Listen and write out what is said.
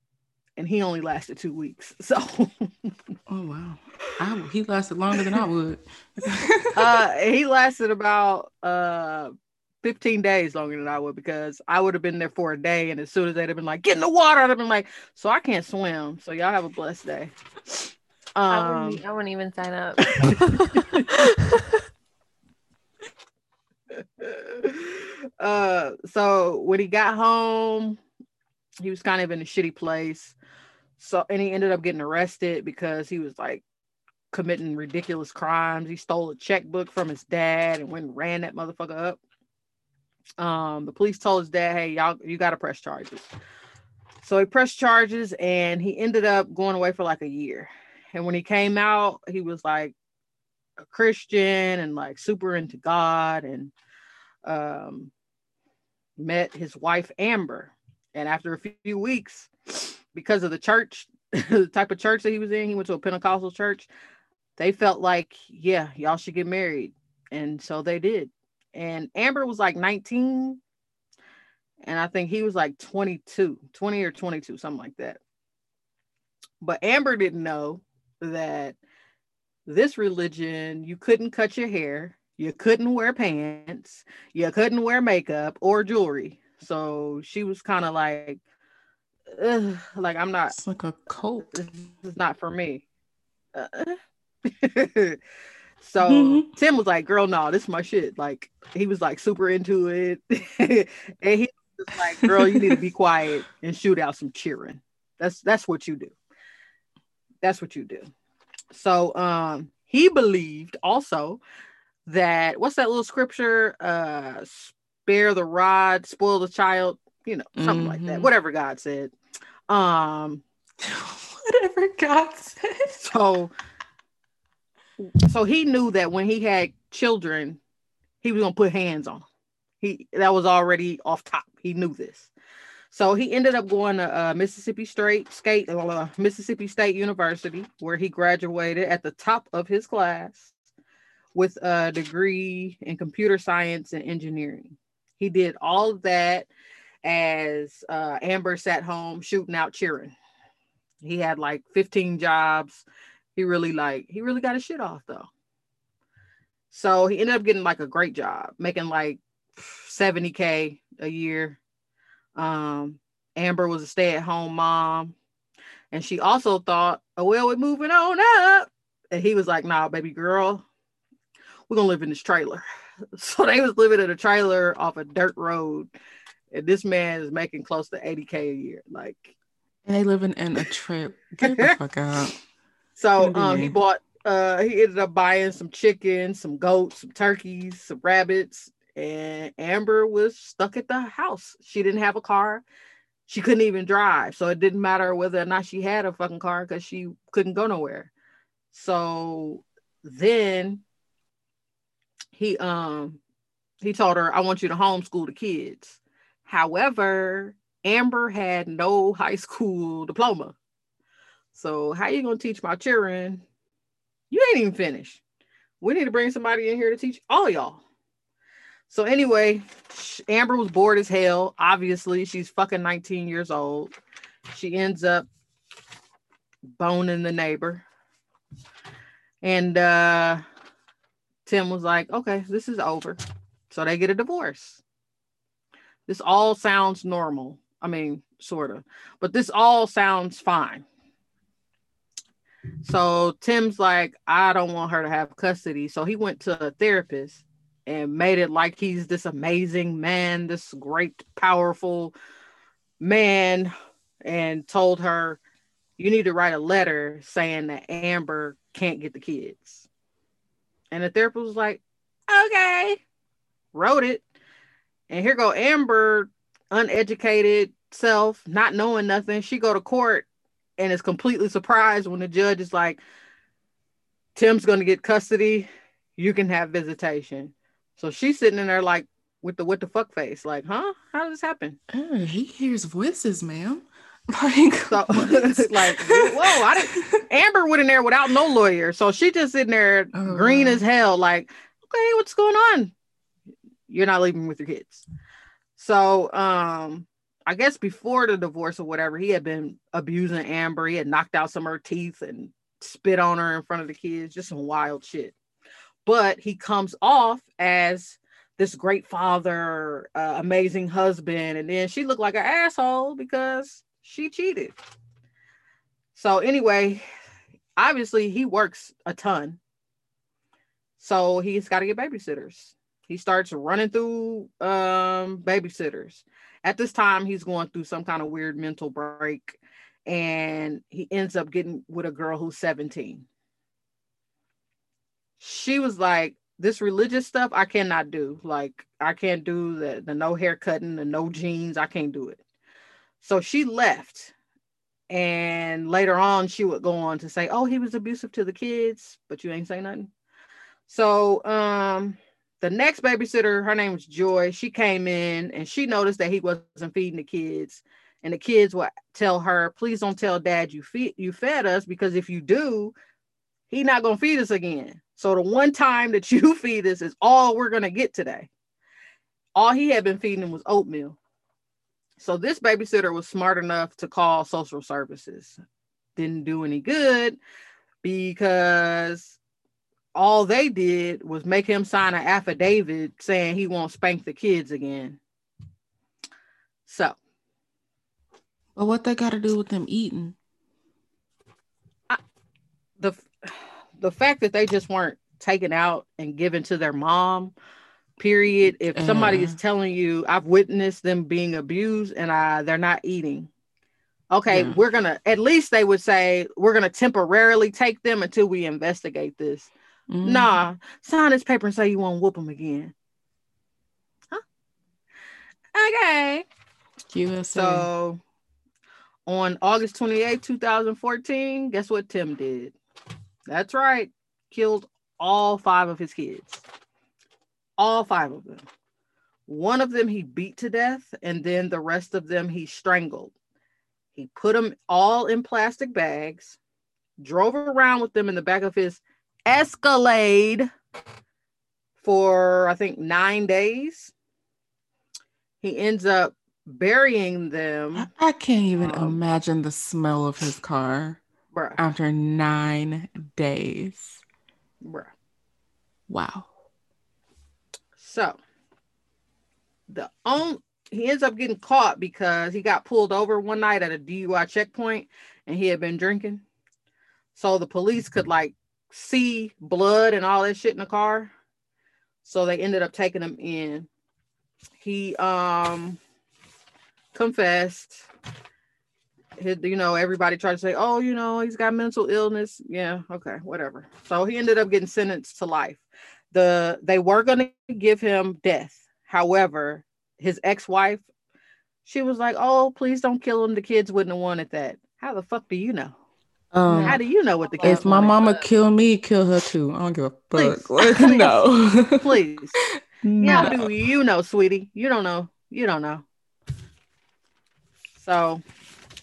And he only lasted two weeks, so. oh wow, I, he lasted longer than I would. uh, he lasted about uh 15 days longer than I would because I would have been there for a day. And as soon as they'd have been like, get in the water, I'd have been like, so I can't swim. So y'all have a blessed day. Um, I, wouldn't, I wouldn't even sign up. uh, so when he got home, he was kind of in a shitty place. So, and he ended up getting arrested because he was like committing ridiculous crimes. He stole a checkbook from his dad and went and ran that motherfucker up. Um, the police told his dad, "Hey, y'all, you got to press charges." So he pressed charges, and he ended up going away for like a year. And when he came out, he was like a Christian and like super into God and um, met his wife Amber. And after a few weeks, because of the church, the type of church that he was in, he went to a Pentecostal church. They felt like, yeah, y'all should get married. And so they did. And Amber was like 19. And I think he was like 22, 20 or 22, something like that. But Amber didn't know that this religion, you couldn't cut your hair, you couldn't wear pants, you couldn't wear makeup or jewelry. So she was kind of like, like I'm not. It's like a cult. This is not for me. Uh, so mm-hmm. Tim was like, "Girl, no, this is my shit." Like he was like super into it, and he was like, "Girl, you need to be quiet and shoot out some cheering." That's that's what you do. That's what you do. So um he believed also that what's that little scripture? Uh spare the rod, spoil the child, you know, something mm-hmm. like that. Mm-hmm. Whatever God said. Um whatever God said. So so he knew that when he had children, he was gonna put hands on them. He that was already off top. He knew this. So he ended up going to uh, Mississippi State Skate uh, Mississippi State University, where he graduated at the top of his class with a degree in computer science and engineering. He did all of that as uh, Amber sat home shooting out cheering. He had like 15 jobs. He really like he really got his shit off though. So he ended up getting like a great job, making like 70k a year. Um, Amber was a stay-at-home mom, and she also thought, "Oh well, we're moving on up." And he was like, "Nah, baby girl, we're gonna live in this trailer." So they was living in a trailer off a dirt road, and this man is making close to 80k a year. Like, and they living in a trailer. Get the fuck out. So um, he bought uh he ended up buying some chickens, some goats, some turkeys, some rabbits, and Amber was stuck at the house. She didn't have a car. She couldn't even drive. So it didn't matter whether or not she had a fucking car because she couldn't go nowhere. So then he um he told her, I want you to homeschool the kids. However, Amber had no high school diploma. So how you gonna teach my children you ain't even finished. We need to bring somebody in here to teach all y'all. So anyway, Amber was bored as hell. Obviously, she's fucking 19 years old. She ends up boning the neighbor. And uh Tim was like, okay, this is over. So they get a divorce. This all sounds normal. I mean, sort of, but this all sounds fine. So Tim's like, I don't want her to have custody. So he went to a therapist and made it like he's this amazing man, this great, powerful man, and told her, You need to write a letter saying that Amber can't get the kids. And the therapist was like, Okay, wrote it. And here go Amber, uneducated self, not knowing nothing. She go to court and is completely surprised when the judge is like, Tim's going to get custody. You can have visitation. So she's sitting in there like with the what the fuck face, like, huh? How did this happen? Oh, he hears voices, ma'am. Like, so, like, whoa! I didn't. Amber went in there without no lawyer, so she just sitting there oh, green as hell, like, okay, what's going on? You're not leaving with your kids. So, um, I guess before the divorce or whatever, he had been abusing Amber. He had knocked out some of her teeth and spit on her in front of the kids, just some wild shit. But he comes off as this great father, uh, amazing husband, and then she looked like an asshole because she cheated. So anyway, obviously he works a ton. So he's got to get babysitters. He starts running through um, babysitters at this time he's going through some kind of weird mental break and he ends up getting with a girl who's 17 she was like this religious stuff i cannot do. Like i can't do the, the no hair cutting the no jeans. I can't do it. So she left and later on she would go on to say oh he was abusive to the kids but you ain't say nothing. So um the next babysitter, her name was Joy. She came in and she noticed that he wasn't feeding the kids. And the kids would tell her, please don't tell dad you feed you fed us because if you do, he's not gonna feed us again. So the one time that you feed us is all we're gonna get today. All he had been feeding him was oatmeal. So this babysitter was smart enough to call social services. Didn't do any good because all they did was make him sign an affidavit saying he won't spank the kids again. So, but what they got to do with them eating? I, the the fact that they just weren't taken out and given to their mom. Period. If uh, somebody is telling you, I've witnessed them being abused and I they're not eating. Okay, yeah. we're gonna at least they would say we're gonna temporarily take them until we investigate this Mm-hmm. Nah, sign this paper and say you won't whoop him again. Huh? Okay. USA. So on August 28, 2014, guess what Tim did? That's right. Killed all five of his kids. All five of them. One of them he beat to death, and then the rest of them he strangled. He put them all in plastic bags, drove around with them in the back of his Escalade for I think nine days. He ends up burying them. I can't even um, imagine the smell of his car bruh. after nine days. Bruh. Wow. So the only he ends up getting caught because he got pulled over one night at a DUI checkpoint and he had been drinking. So the police could like see blood and all that shit in the car. So they ended up taking him in. He um confessed. His, you know, everybody tried to say, oh, you know, he's got mental illness. Yeah, okay, whatever. So he ended up getting sentenced to life. The they were gonna give him death. However, his ex-wife, she was like, "Oh, please don't kill him. The kids wouldn't have wanted that." How the fuck do you know? Um, How do you know what the? If my mama kill me, kill her too. I don't give a fuck. Please, please. no, please. No. How do you know, sweetie? You don't know. You don't know. So,